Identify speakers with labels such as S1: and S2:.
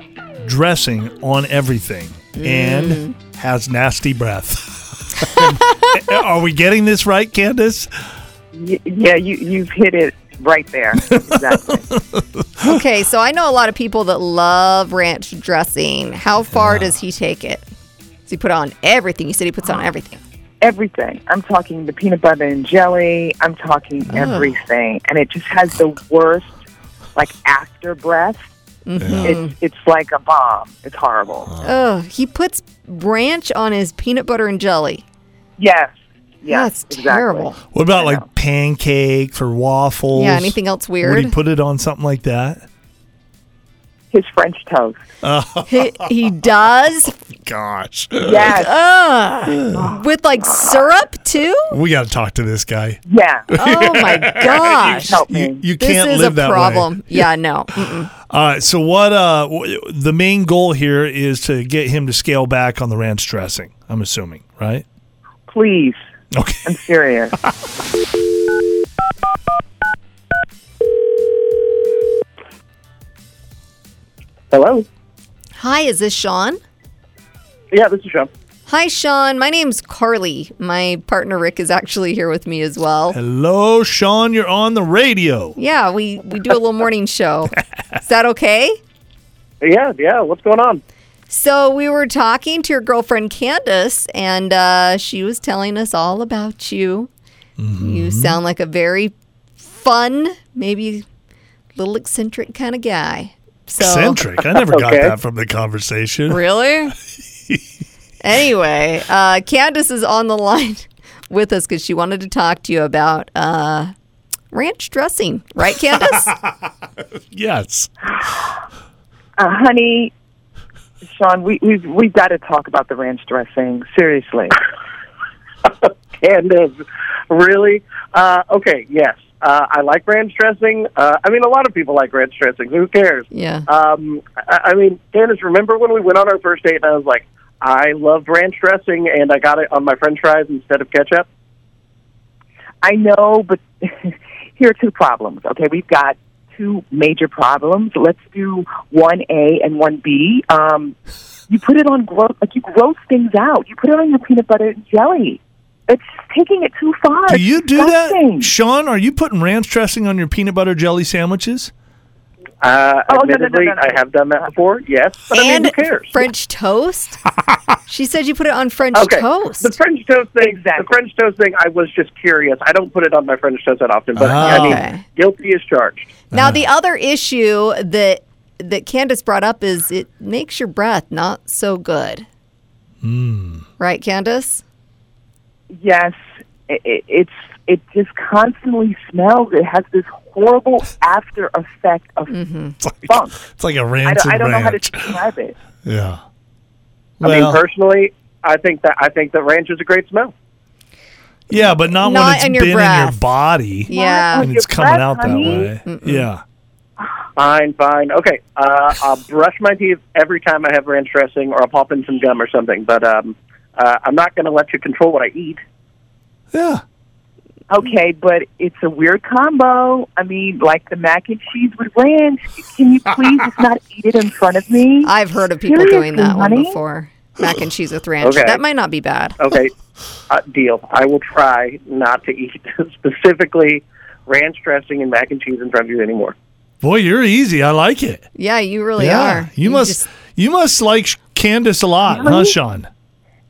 S1: dressing on everything and
S2: Mm.
S1: has nasty breath. Are we getting this right, Candace?
S3: Y- yeah, you you've hit it right there. Exactly.
S2: Okay, so I know a lot of people that love ranch dressing. How far does he take it? Does he put on everything? You said he puts on
S1: Uh,
S2: everything.
S3: everything. I'm talking the peanut butter and jelly. I'm talking
S1: Ah.
S3: everything, and it just has the worst like after breath.
S1: Mm-hmm.
S3: It's it's like a bomb. It's horrible.
S1: uh. Ah.
S2: Oh, he puts ranch on his peanut butter and jelly.
S3: Yes. Yes.
S2: That's
S3: exactly.
S2: terrible.
S1: What about like pancakes or waffles?
S2: Yeah, anything else
S1: Would he
S2: weird?
S1: put it on something like that?
S3: His French toast.
S2: He, he does
S1: Gosh.
S3: Yes.
S1: uh,
S2: with like syrup too.
S1: We got to talk to this guy.
S3: yeah.
S2: Oh my gosh,
S3: Help me.
S1: uh, You, you
S2: this
S1: can't
S2: is
S1: live
S2: a
S1: that way.
S2: problem. Yeah, no. Mm-mm.
S1: All right. So what? Uh, w- the main goal here is to get him to scale back on the ranch dressing. I'm assuming, right?
S3: Please.
S1: Okay.
S3: I'm serious. Hello.
S2: Hi, is this Sean?
S3: Yeah, this is Sean.
S2: Hi, Sean. My name's Carly. My partner Rick is actually here with me as well.
S1: Hello, Sean. You're on the radio.
S2: Yeah, we, we do a little morning show. Is that okay?
S3: Yeah, yeah. What's going on?
S2: So we were talking to your girlfriend Candace, and uh, she was telling us all about you. You sound like a very fun, maybe little eccentric kind of guy. So
S1: Eccentric. I never got
S3: Okay.
S1: that from the conversation.
S2: really? anyway, uh, Candace is on the line with us because she wanted to talk to you about uh, ranch dressing, right, Candace?
S1: Yes.
S3: Uh, honey, Sean, we, we've we've got to talk about the ranch dressing seriously.
S4: Candace, really? Uh, okay, yes. Uh, I like ranch dressing. Uh, I mean, a lot of people like ranch dressing. Who cares?
S2: yeah.
S4: Um, I, I mean, Candace, remember when we went on our first date and I was like, I loved ranch dressing and I got it on my french fries instead of ketchup?
S3: I know, but here are two problems. Okay, we've got two major problems. Let's do one A and one B. Um, you put it on gross, like you gross things out. You put it on your peanut butter and jelly. It's taking it too far.
S1: Do
S3: It's
S1: you do that,
S3: disgusting.
S1: Sean? Are you putting ranch dressing on your peanut butter jelly sandwiches?
S4: Uh,
S3: Oh, no, no, no,
S4: admittedly,
S3: no, no.
S4: I have done that before, yes. But I mean,
S2: and
S4: who cares?
S2: French toast. she said you put it on French
S4: Okay.
S2: toast.
S4: The French toast thing.
S3: Exactly.
S4: The French toast thing. I was just curious. I don't put it on my French toast that often, but
S1: Ah.
S4: I mean,
S2: Okay.
S4: guilty is charged.
S2: Now the other issue that that Candace brought up is it makes your breath not so good.
S4: Hmm.
S2: Right, Candace?
S3: yes, it, it, it's it just constantly smells. It has this horrible after effect of
S2: Mm-hmm.
S1: It's like,
S3: funk.
S1: it's like a
S3: I
S1: rancid
S3: don't, I don't know how to
S1: ranch.
S3: describe it.
S1: Yeah.
S4: I
S1: Well,
S4: mean, personally, I think that I think that ranch is a great smell.
S1: yeah, but not, when
S2: Not
S1: it's
S2: in
S1: been
S2: your
S1: in your
S2: breath.
S1: body
S2: Yeah.
S1: and
S3: Your
S1: it's coming
S3: breath,
S1: out that
S3: honey.
S1: way. Yeah.
S4: Fine, fine. Okay, uh, I'll brush my teeth every time I have ranch dressing, or I'll pop in some gum or something. But um, uh, I'm not going to let you control what I eat.
S1: Yeah.
S3: Okay, but it's a weird combo. I mean, like the mac and cheese with ranch. Can you please just not eat it in front of me?
S2: I've heard of people doing that
S3: Seriously,
S2: one
S3: honey?
S2: before. Mac and cheese with ranch.
S4: Okay.
S2: That might not be bad.
S4: Okay, uh, deal. I will try not to eat specifically ranch dressing and mac and cheese in front of you anymore.
S1: Boy, you're easy. I like it.
S2: Yeah, you really
S1: yeah.
S2: are.
S1: You, must
S2: just-
S1: you must like Candace a lot, huh, Sean?